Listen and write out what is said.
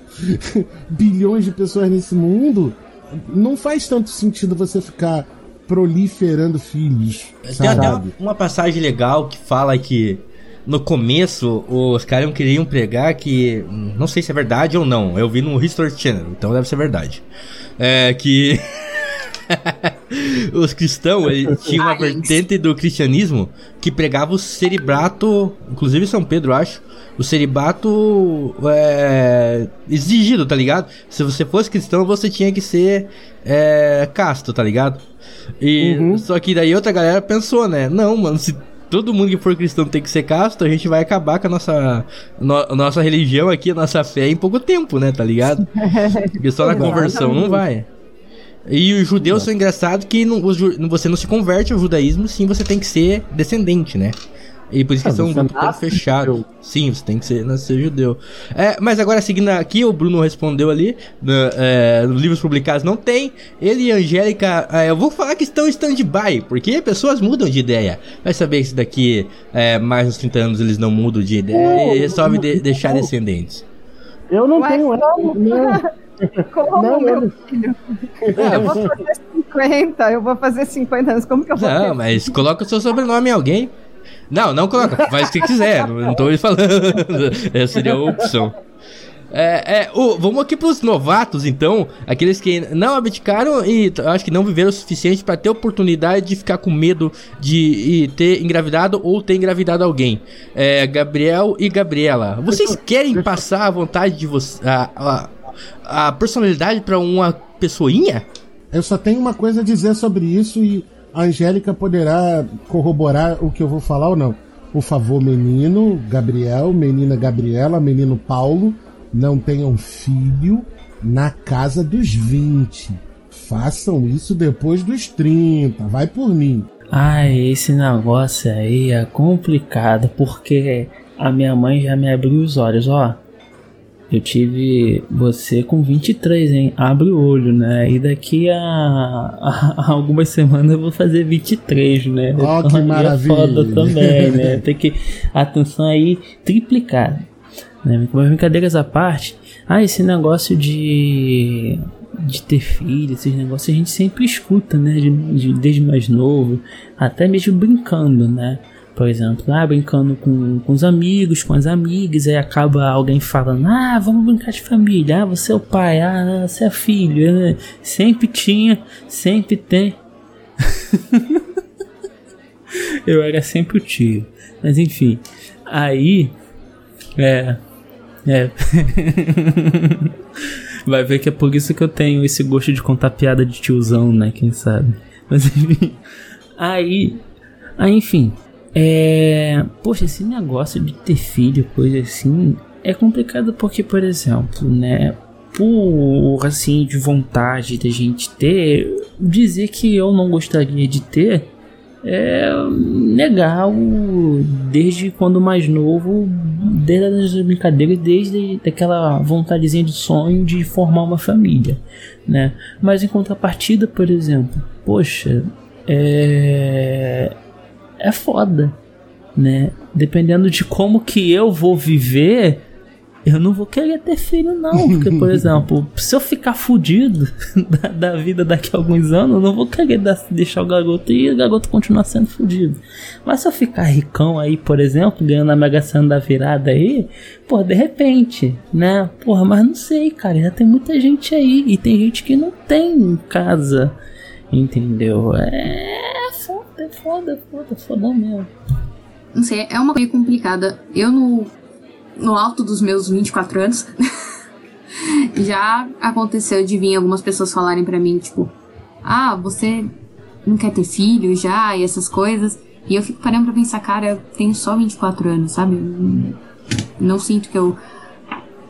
bilhões de pessoas nesse mundo, não faz tanto sentido você ficar proliferando filhos. Tem até uma passagem legal que fala que no começo os caras queriam pregar que. Não sei se é verdade ou não. Eu vi no History Channel, então deve ser verdade. É que. os cristãos tinham uma vertente do cristianismo que pregava o celibato, inclusive São Pedro, acho, o celibato é, exigido, tá ligado? Se você fosse cristão, você tinha que ser é, casto, tá ligado? E uhum. só que daí outra galera pensou, né? Não, mano, se todo mundo que for cristão tem que ser casto, a gente vai acabar com a nossa, no, nossa religião aqui, a nossa fé em pouco tempo, né? Tá ligado? Porque só na conversão não vai. E os judeus são engraçados que não, você não se converte ao judaísmo, sim, você tem que ser descendente, né? E por isso que ah, são um grupo tão fechado. Sim, você tem que ser, nascer judeu. É, mas agora, seguindo aqui, o Bruno respondeu ali, no, é, nos livros publicados não tem. Ele e a Angélica, é, eu vou falar que estão em stand-by, porque pessoas mudam de ideia. Vai saber se daqui é, mais uns 30 anos eles não mudam de ideia e resolvem de, deixar descendentes. Eu não Ué, tenho essa. Como, não, meu filho? Eu vou fazer 50, eu vou fazer 50 anos, como que eu vou Não, mas coloca o seu sobrenome em alguém. Não, não coloca, faz o que quiser, não, não tô falando. Essa seria a opção. É, é, o- vamos aqui pros novatos, então. Aqueles que não abdicaram e acho que não viveram o suficiente pra ter oportunidade de ficar com medo de ter engravidado ou ter engravidado alguém. É, Gabriel e Gabriela. Vocês querem passar a vontade de vocês. A, a, a personalidade pra uma pessoinha? Eu só tenho uma coisa a dizer sobre isso e a Angélica poderá corroborar o que eu vou falar ou não. Por favor, menino Gabriel, menina Gabriela, menino Paulo, não tenham filho na casa dos 20. Façam isso depois dos 30. Vai por mim. Ai, esse negócio aí é complicado, porque a minha mãe já me abriu os olhos, ó. Eu tive você com 23, hein? Abre o olho, né? E daqui a, a- a algumas semanas eu vou fazer 23, né? Ó, que Então, aí maravilha. É foda também, né? Tem que. Atenção aí, triplicada. Né? Mas brincadeiras à parte, ah, esse negócio de. de ter filho, esses negócios a gente sempre escuta, né? De, de- desde mais novo, até mesmo brincando, né? Por exemplo, ah, brincando com, com os amigos, com as amigas, aí acaba alguém falando, ah, vamos brincar de família, ah, você é o pai, ah, você é filho, né? Sempre tinha, sempre tem. Eu era sempre o tio. Mas enfim, aí. É. É. Vai ver que é por isso que eu tenho esse gosto de contar piada de tiozão, né? Quem sabe? Mas enfim. Aí. Aí, enfim. É. Poxa, esse negócio de ter filho, coisa assim. É complicado porque, por exemplo, né? Por assim, de vontade da gente ter. Dizer que eu não gostaria de ter é legal desde quando mais novo, desde as brincadeiras, desde aquela vontadezinha de sonho de formar uma família, né? Mas em contrapartida, por exemplo, poxa, é é foda, né? Dependendo de como que eu vou viver, eu não vou querer ter filho, não. Porque, por exemplo, se eu ficar fudido da, da vida daqui a alguns anos, eu não vou querer dar- deixar o garoto e o garoto continuar sendo fudido. Mas se eu ficar ricão aí, por exemplo, ganhando a Mega Sena da virada aí, pô, de repente, né? Porra, mas não sei, cara. Já tem muita gente aí. E tem gente que não tem casa. Entendeu? É foda, é foda, é foda, é foda mesmo. Não sei, é uma coisa complicada. Eu no, no alto dos meus 24 anos já aconteceu de vir algumas pessoas falarem pra mim, tipo, ah, você não quer ter filho já e essas coisas. E eu fico parando pra pensar, cara, eu tenho só 24 anos, sabe? Não sinto que eu